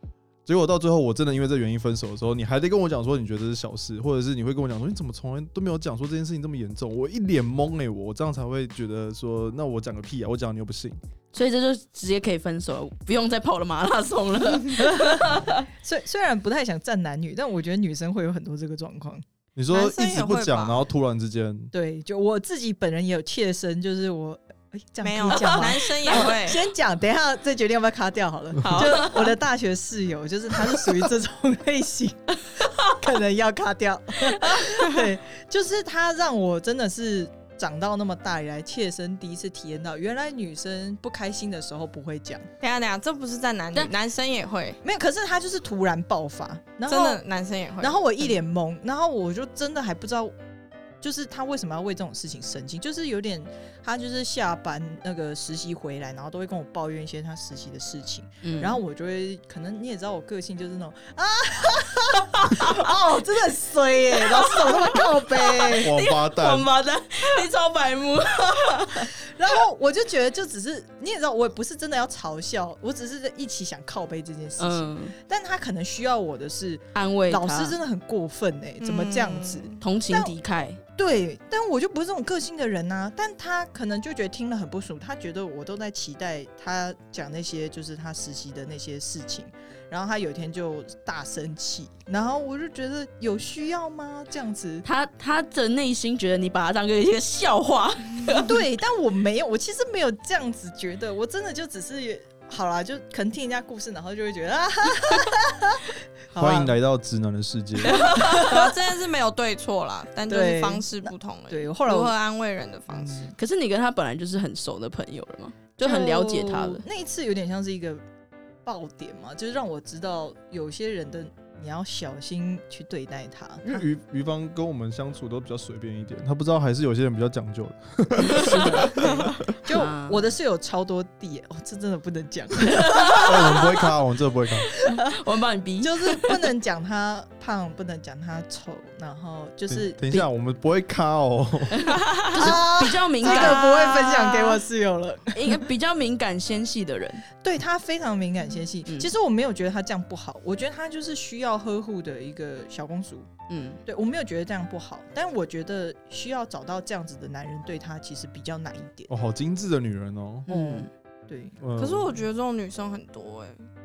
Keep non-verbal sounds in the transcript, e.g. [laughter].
结果到最后，我真的因为这原因分手的时候，你还得跟我讲说你觉得这是小事，或者是你会跟我讲说你怎么从来都没有讲说这件事情这么严重，我一脸懵哎、我我这样才会觉得说那我讲个屁啊，我讲你又不信，所以这就直接可以分手，不用再跑了马拉松了。虽虽然不太想站男女，但我觉得女生会有很多这个状况。你说男生一也直不会讲，吧然后突然之间，对，就我自己本人也有切身，就是我哎，这样没可有以讲吗？。男生也会先讲，等一下再决定要不要卡掉好了。好就我的大学室友，就是他是属于这种 [laughs] 类型，可能要卡掉。对，就是他让我真的是长到那么大以来，切身第一次体验到，原来女生不开心的时候不会讲，等一下等一下，这不是在男女，但男生也会，没有，可是他就是突然爆发，然真后的男生也会。然后我一脸懵，然后我就真的还不知道，就是他为什么要为这种事情生气，就是有点他就是下班那个实习回来，然后都会跟我抱怨一些他实习的事情，嗯然后我就会可能你也知道我个性就是 [laughs] 那种啊，哦，真的很衰耶、然后手那么 [laughs] 靠背，王 [laughs] 八蛋我，妈的，你超白目。然后我就觉得就只是你也知道我也不是真的要嘲笑，我只是在一起想靠背这件事情，嗯，但他可能需要我的是安慰他老师真的很过分哎、怎么这样子？嗯同情敌忾，？对，但我就不是这种个性的人呐、但他可能就觉得听了很不舒服，他觉得我都在期待他讲那些就是他实习的那些事情，然后他有一天就大生气，然后我就觉得有需要吗？这样子 [laughs] 他他的内心觉得你把他当个一个笑话。对，但我没有，我其实没有这样子觉得，我真的就只是好啦，就可能听人家故事，然后就会觉得啊，哈哈哈哈欢迎。好啦来到直男的 [laughs] 世界。对啊这件事没有对错 [laughs] 啦，但就是对方式不同而已。对，后来如何我。安慰人的方式。嗯 [laughs] 可是你跟他本来就是很熟的朋友了嘛，就很了解他了就。哦那一次有点像是一个爆点嘛，就是让我知道有些人的你要小心去对待他。因为于于芳跟我们相处都比较随便一点，他不知道还是有些人比较讲究的。就啊我的室友超多地，哦，这真的不能 [laughs] 讲，哎我们不 [laughs] 会卡，我们这不会卡。我们帮你 [laughs] 逼，就是不能讲他胖，不能讲他丑，然后就是等一下，我们不会卡哦。 [laughs] 啊比较敏这个感，啊不会分享给我室友了。 [laughs] 应该比较敏感纤细的人。对他非常敏感纤细，嗯其实我没有觉得他这样不好，我觉得他就是需要呵护的一个小公主。嗯，对我没有觉得这样不好，但我觉得需要找到这样子的男人，对他其实比较难一点。哦，好精致的女人哦。嗯，对，嗯可是我觉得这种女生很多哎、